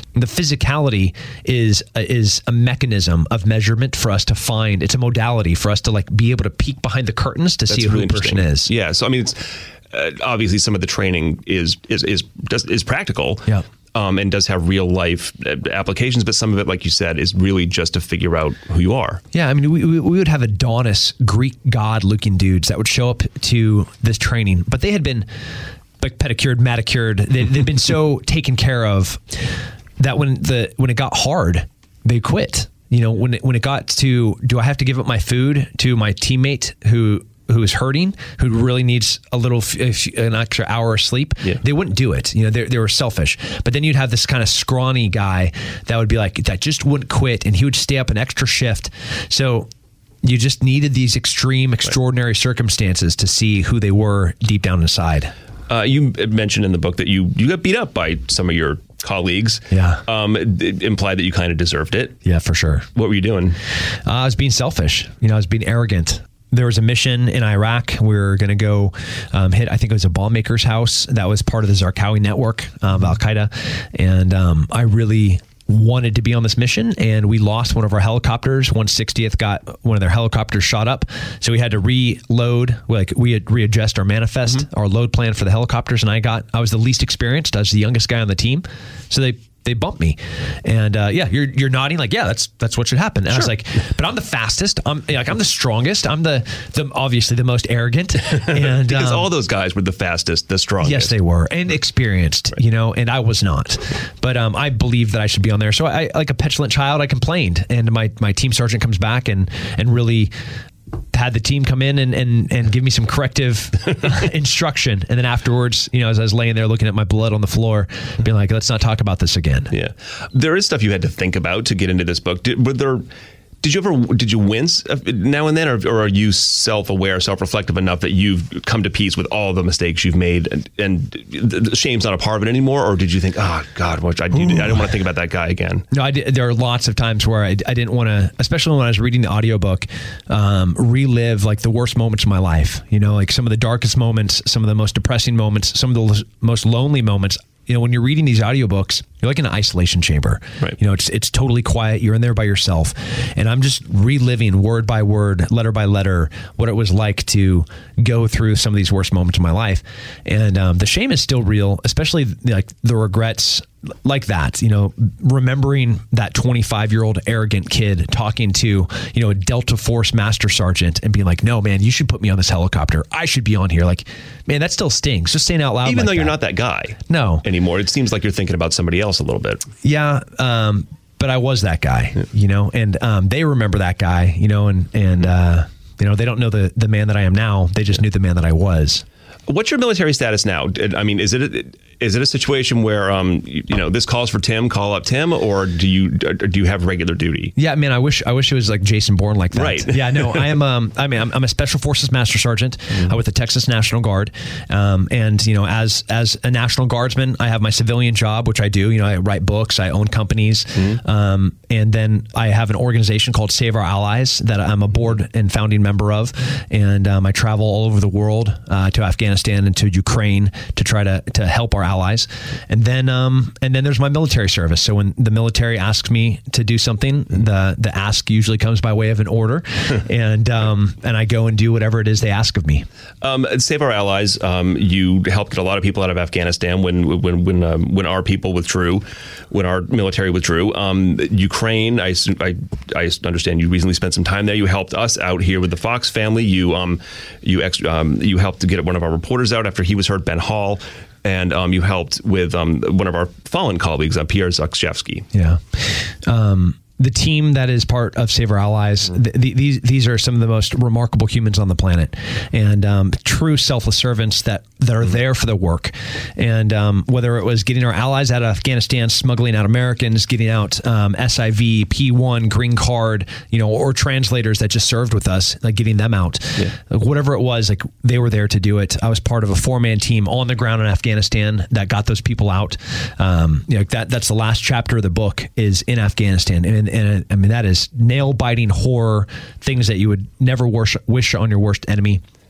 The physicality is is a mechanism of measurement for us to find. It's a modality for us to like be able to peek behind the curtains to see who really a person is. Yeah, so I mean, it's uh, obviously some of the training is is is does, is practical. Yeah. um, and does have real life uh, applications, but some of it, like you said, is really just to figure out who you are. Yeah, I mean, we, we, we would have Adonis, Greek god looking dudes that would show up to this training, but they had been like pedicured, manicured. They, they've been so taken care of that when the when it got hard, they quit. You know, when it, when it got to do I have to give up my food to my teammate who who is hurting, who really needs a little an extra hour of sleep, Yeah. they wouldn't do it. You know, they, they were selfish. But then you'd have this kind of scrawny guy that would be like that just wouldn't quit, and he would stay up an extra shift. So you just needed these extreme, extraordinary circumstances to see who they were deep down inside. Uh, you mentioned in the book that you you got beat up by some of your colleagues. Yeah. Um, implied that you kind of deserved it. Yeah, for sure. What were you doing? Uh, I was being selfish. You know, I was being arrogant. There was a mission in Iraq. We were going to go um, hit, I think it was a bomb maker's house that was part of the Zarqawi network of Al Qaeda. And um, I really wanted to be on this mission and we lost one of our helicopters. 160th got one of their helicopters shot up. So we had to reload like we had readjust our manifest mm-hmm. our load plan for the helicopters and i got i was the least experienced. I was the youngest guy on the team. So they they bumped me. And uh, yeah you're you're nodding like yeah that's that's what should happen. And i was like but i'm the fastest. I'm like i'm the strongest. I'm the the obviously the most arrogant. And because um, all those guys were the fastest, the strongest. Yes, they were, and experienced, you know, and I was not. But um, I believed that I should be on there. So I, like a petulant child, I complained, and my my team sergeant comes back and and really had the team come in and and, and give me some corrective instruction. And then afterwards, you know, as I was laying there looking at my blood on the floor, being like, let's not talk about this again. Yeah, there is stuff you had to think about to get into this book. Did, were there? Did you ever? Did you wince now and then, or, or are you self-aware, self-reflective enough that you've come to peace with all the mistakes you've made, and, and the shame's not a part of it anymore? Or did you think, oh God, what I, do, I don't want to think about that guy again? No, I did, there are lots of times where I, I didn't want to, especially when I was reading the audiobook, um, relive like the worst moments of my life. You know, like some of the darkest moments, some of the most depressing moments, some of the most lonely moments. You know, when you're reading these audiobooks, you're like in an isolation chamber. Right. You know, it's it's totally quiet. You're in there by yourself, and I'm just reliving word by word, letter by letter, what it was like to go through some of these worst moments of my life. And um, the shame is still real, especially like the regrets like that. You know, remembering that 25 year old arrogant kid talking to you know a Delta Force master sergeant and being like, "No, man, you should put me on this helicopter. I should be on here." Like, man, that still stings. Just saying out loud, Even like though you're that. not that guy, no, anymore. It seems like you're thinking about somebody else a little bit. Yeah, um, but I was that guy, you know, and um, they remember that guy, you know, and and uh, you know they don't know the the man that I am now. They just knew the man that I was. What's your military status now? I mean, is it a, is it a situation where um you, you know this calls for Tim, call up Tim, or do you do you have regular duty? Yeah, man, I wish I wish it was like Jason Bourne like that. Right. Yeah, no, I am. Um, I mean, I'm, I'm a Special Forces Master Sergeant uh, with the Texas National Guard, um, and you know, as as a National Guardsman, I have my civilian job, which I do. You know, I write books, I own companies, um, and then I have an organization called Save Our Allies that I'm a board and founding member of, and um, I travel all over the world uh, to Afghanistan and to Ukraine to try to to help our allies, and then um, and then there's my military service. So when the military asks me to do something, the the ask usually comes by way of an order, and um, and I go and do whatever it is they ask of me. Um, Save Our Allies. Um, you helped get a lot of people out of Afghanistan when when when um, when our people withdrew, when our military withdrew. Um, Ukraine. I understand you recently spent some time there. You helped us out here with the Fox family. You um you ex, um you helped to get one of our reporters out after he was hurt, Ben Hall. And um, you helped with um, one of our fallen colleagues, uh, Pierre Zakrzewski. Yeah. Um, the team that is part of Save Our Allies, th- th- these these are some of the most remarkable humans on the planet, and um, true selfless servants that that are there for the work. And um, whether it was getting our allies out of Afghanistan, smuggling out Americans, getting out um, SIV, P1, green card, you know, or translators that just served with us, like getting them out, like whatever it was, like they were there to do it. I was part of a four man team on the ground in Afghanistan that got those people out. Um, you know, that that's the last chapter of the book is in Afghanistan, and, and I mean that is nail biting horror things that you would never wish, wish on your worst enemy.